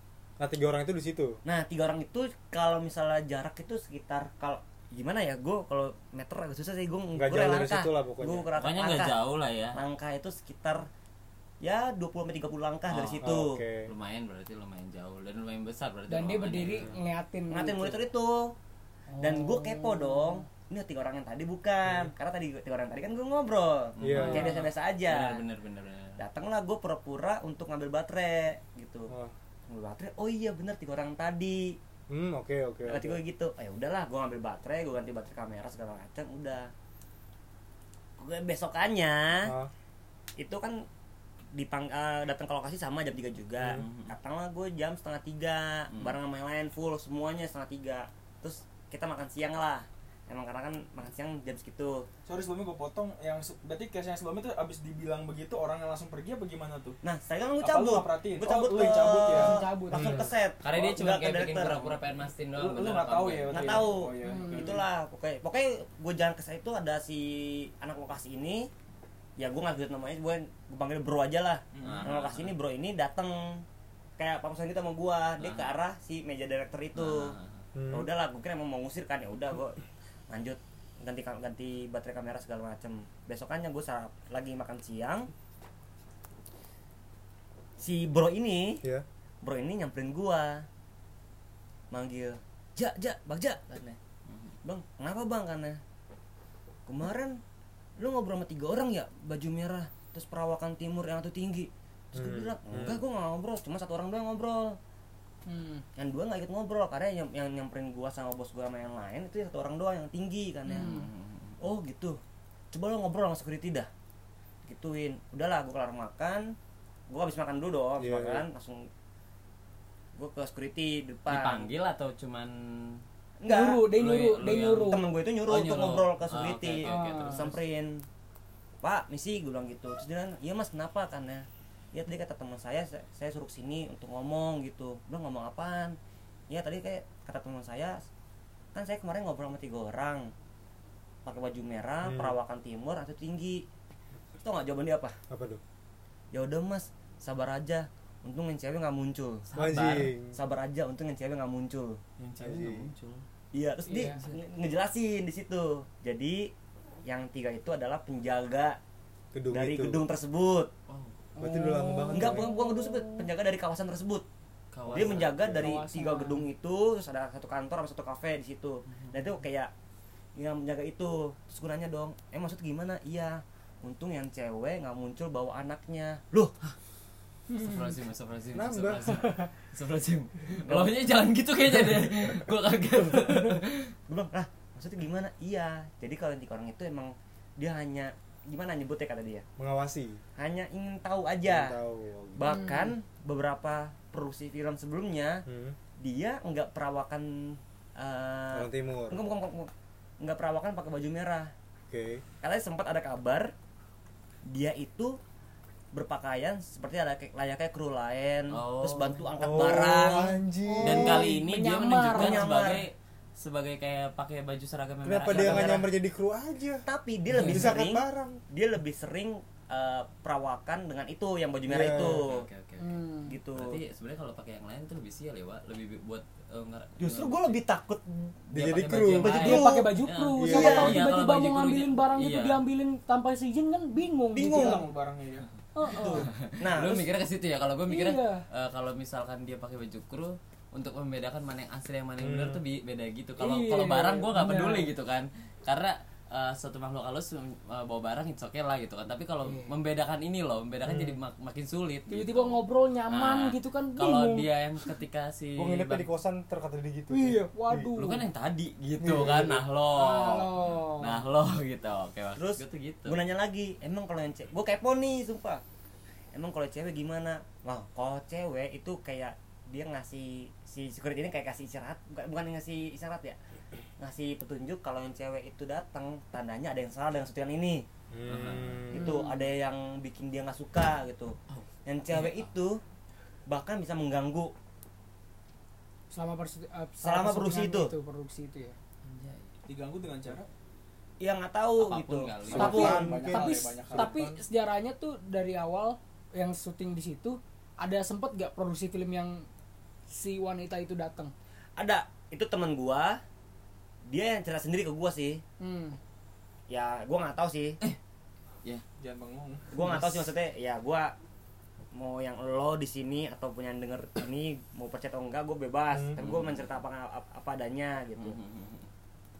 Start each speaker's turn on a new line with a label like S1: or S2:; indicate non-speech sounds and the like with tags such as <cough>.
S1: Nah tiga orang itu di situ.
S2: Nah tiga orang itu kalau misalnya jarak itu sekitar kalau gimana ya gue kalau meter agak susah sih gue
S1: Nggak jauh dari situ lah pokoknya.
S2: gue kerangka
S3: Pokoknya nggak
S2: langkah.
S3: jauh lah ya.
S2: langkah itu sekitar ya 20 sampai 30 langkah dari
S3: Oh,
S2: situ
S1: Oh, Oke.
S3: Lumayan berarti lumayan jauh dan lumayan besar berarti.
S4: Dan dia
S3: ruangannya.
S4: berdiri ngeliatin.
S2: ngatin
S4: gitu.
S2: monitor itu dan
S3: Oh.
S2: gue kepo dong ini tiga orang yang
S3: Iya.
S2: tadi bukan karena tadi tiga orang yang tadi kan gue ngobrol
S1: Iya.
S2: kayak biasa-biasa aja
S3: Benar benar benar. benar.
S2: datanglah gue pura-pura untuk ngambil baterai gitu
S1: Oh.
S2: ngambil baterai oh iya bener tiga orang tadi
S1: Hmm oke oke.
S5: Iya,
S2: Kata
S1: oke.
S2: gue gitu, ah, ya udahlah, gue ngambil baterai, gue ganti baterai kamera segala macam, udah. Gue besokannya
S1: Ah,
S2: itu kan dipang eh, datang ke lokasi sama jam 3 juga.
S3: Hmm.
S2: Datanglah gue jam setengah tiga,
S3: Hmm.
S2: bareng sama yang lain full semuanya setengah tiga. Terus kita makan siang lah. Emang karena kan makan siang jam segitu.
S5: Sorry sebelumnya gue potong. Yang se- berarti case yang sebelumnya tuh abis dibilang begitu orang yang langsung pergi apa gimana tuh?
S2: Nah, saya kan gue
S5: Apa lu
S2: cabut.
S5: nggak perhatiin?
S2: Gue
S5: Oh,
S2: cabut,
S5: lu yang cabut ya.
S4: Langsung cabut.
S2: Langsung
S1: Hmm.
S2: ke set.
S3: Karena dia
S2: Oh,
S3: cuma
S2: nggak ke
S3: kayak bikin
S2: director.
S3: pura-pura pengen mastiin doang.
S5: Lu, lu
S3: bener
S5: nggak
S3: apa
S5: tahu
S3: enggak.
S5: ya?
S2: nggak
S5: berarti ya?
S2: tahu Hmm,
S5: Oh, iya.
S2: itulah pokoknya pokoknya gue jalan ke saya itu ada si anak lokasi ini ya gue nggak lihat namanya gue gue panggil bro aja lah
S5: Hmm.
S2: nah, lokasi ini bro ini datang kayak pamusan gitu sama gue dia ke arah si meja director itu
S1: Hmm.
S2: Ya udahlah gue kira emang mau ngusir kan ya udah gue lanjut ganti kam- ganti baterai kamera segala macem besokannya gue sarap lagi makan siang si bro ini
S1: Iya.
S2: bro ini nyamperin gua manggil ja ja bang ja katanya bang kenapa bang karena kemarin lu ngobrol sama tiga orang ya baju merah terus perawakan timur yang satu tinggi terus gue
S1: Hmm,
S2: bilang enggak gue nggak ngobrol cuma satu orang doang ngobrol
S4: Hmm.
S2: yang dua nggak ikut ngobrol karena yang, yang nyamperin gua sama bos gua sama yang lain itu satu orang doang yang tinggi kan ya
S1: Hmm.
S3: Nah.
S2: oh gitu coba lo ngobrol sama security dah gituin udahlah gua kelar makan gua habis makan dulu dong habis
S1: Iya,
S2: makan langsung gua ke security di depan
S3: dipanggil atau cuman
S2: enggak
S4: Nyuruh, dia
S3: Lu- ya,
S4: nyuruh,
S3: lu
S4: dia
S3: yang-
S4: nyuruh.
S2: temen gue itu nyuruh
S3: Oh,
S2: untuk
S3: nyuruh.
S2: ngobrol ke
S3: Ah,
S2: security
S3: oke, oke,
S2: Terus
S3: terus.
S2: samperin pak misi gue bilang gitu terus dia bilang, iya mas kenapa karena ya tadi kata teman saya sa- saya suruh sini untuk ngomong gitu belum ngomong apaan ya tadi kayak kata teman saya kan saya kemarin ngobrol sama tiga orang pakai baju merah
S1: Hmm.
S2: perawakan timur atau tinggi itu nggak jawaban dia apa
S1: Apa tuh?
S2: ya udah mas sabar aja untung yang cewek nggak muncul
S1: Anjing.
S2: sabar aja untung yang cewek nggak muncul
S3: yang cewek nggak
S1: Anjing.
S3: muncul
S2: Iya, terus dia
S4: Iya.
S2: nge- ngejelasin di situ. Jadi yang tiga itu adalah penjaga
S1: Gedung
S2: dari
S1: itu.
S2: gedung tersebut.
S3: oh
S1: Berarti udah lama banget.
S2: Enggak,
S1: ya?
S2: bukan bukan gedung tersebut, penjaga dari kawasan tersebut.
S3: kawasan.
S2: Dia
S3: <laughs>
S2: menjaga dari
S4: iya, Kawasan.
S2: tiga gedung itu, terus ada satu kantor sama satu kafe di situ.
S4: Mhm.
S2: Dan itu kayak yang menjaga itu. Terus gue nanya dong, "Eh maksud gimana?" Iya. Untung yang cewek nggak muncul bawa anaknya. Loh,
S3: Astagfirullahaladzim, astagfirullahaladzim,
S1: Nambah.
S3: <laughs> astagfirullahaladzim Astagfirullahaladzim Lawannya jangan gitu kayaknya <laughs> deh Gue kaget
S2: gue bilang, "Lah, maksudnya gimana?" Iya. Jadi kalau yang tiga orang itu emang dia hanya gimana nyebutnya kata dia?
S1: Mengawasi.
S2: Hanya ingin tahu aja.
S1: Belum Tahu.
S2: bahkan beberapa produksi film sebelumnya
S1: Hmm.
S2: dia nggak perawakan eh
S1: Orang timur.
S2: enggak, bukan, bukan, bukan. nggak perawakan pakai baju merah
S1: Oke.
S2: katanya sempat ada kabar dia itu berpakaian seperti ada kayak- layaknya kru lain
S3: Oh.
S2: terus bantu angkat
S1: Oh,
S2: barang
S1: Anjing.
S3: <laughs> Dan kali ini dia
S4: Menyamar.
S3: menunjukkan
S2: Menyamar.
S3: sebagai Sebagai kayak pakai baju seragam yang
S1: Kenapa dia
S3: merah.
S2: Agak
S1: nggak
S2: merah.
S1: nyamper jadi kru aja?
S2: tapi dia lebih
S1: Bisa angkat
S2: sering
S1: barang.
S2: dia lebih sering eh, perawakan dengan itu yang baju merah
S1: Iya.
S2: itu
S3: Oke, oke, oke.
S4: Hmm.
S2: gitu
S3: Berarti sebenarnya kalau pakai yang lain tuh lebih sial ya, Wak. Lebih bi- buat eh, nge-
S2: justru
S3: nge-
S2: gue lebih takut
S1: Dia
S3: Dia
S1: jadi
S3: pakai
S1: kru.
S3: baju yang
S2: Baju
S3: lain.
S4: Dia pakai baju kru,
S1: Iya.
S4: siapa
S3: Iya,
S4: tahu
S3: kalau
S4: tiba-tiba
S3: baju
S4: mau
S3: kru
S4: ngambilin
S3: dia-
S4: barang gitu
S3: iya.
S4: diambilin tanpa izin kan bingung.
S2: Bingung.
S4: dibilang.
S5: hilang barangnya ya
S4: Heeh.
S2: nah
S3: lu
S2: terus-
S3: mikirnya ke situ ya kalau gue mikirnya
S4: Iya.
S3: eh, kalau misalkan dia pakai baju kru untuk membedakan mana yang asli yang mana yang
S2: Hmm.
S3: benar tuh bi- beda gitu kalau
S4: Iya,
S3: kalau barang gue nggak
S4: benar.
S3: peduli gitu kan karena eh, suatu makhluk halus mm, eh, bawa barang itu oke lah gitu kan tapi kalau membedakan ini loh membedakan jadi
S2: Hmm.
S3: mak- makin sulit
S4: Iya. Tiba-tiba ngobrol nyaman
S3: Nah,
S4: gitu kan bingung.
S3: kalau dia yang
S4: <laughs>
S3: ketika si
S1: Gue nginepnya
S3: bang-
S1: di kosan terkata di gitu.
S4: Iya,
S3: lu
S4: waduh.
S3: kan yang tadi gitu
S2: Iya.
S3: kan nah lo
S4: Ah, lo.
S3: nah lo gitu oke maksud
S2: Terus
S3: gua tuh gitu
S2: gue nanya lagi, emang kalau yang cewek, gue kepo nih sumpah. Emang kalau cewek gimana? Wah, kalau cewek itu kayak dia ngasih si security ini kayak kasih istirahat, bukan, bukan ngasih isyarat ya, ngasih petunjuk kalau yang cewek itu datang tandanya ada yang salah dengan sutian ini,
S1: Hmm.
S2: gitu ada yang bikin dia nggak suka gitu.
S3: Oh, iya,
S2: Yang cewek itu bahkan bisa mengganggu.
S4: Selama persi- eh,
S2: Selama produksi
S4: persidangan
S2: itu.
S4: produksi itu ya.
S3: Anjay.
S5: diganggu dengan cara
S2: Ya nggak tahu
S3: Apapun
S2: gitu.
S3: kali.
S2: Apapun.
S1: Sultan,
S5: Banyak
S1: mungkin.
S4: tapi
S5: hal ya, banyak hal.
S4: tapi sejarahnya tuh dari awal yang syuting di situ ada sempet gak produksi film yang si wanita itu datang
S2: Ada itu teman gua, dia yang cerita sendiri ke gua sih.
S4: hmm.
S2: Ya, gua nggak tahu sih.
S3: ya
S5: jangan bengong
S2: gue nggak tahu sih maksudnya ya gue mau yang lo di sini ataupun yang denger ini mau percaya atau enggak gue bebas
S1: Hmm.
S2: tapi gue mencerita apa apa- apa adanya
S3: Hmm,
S2: gitu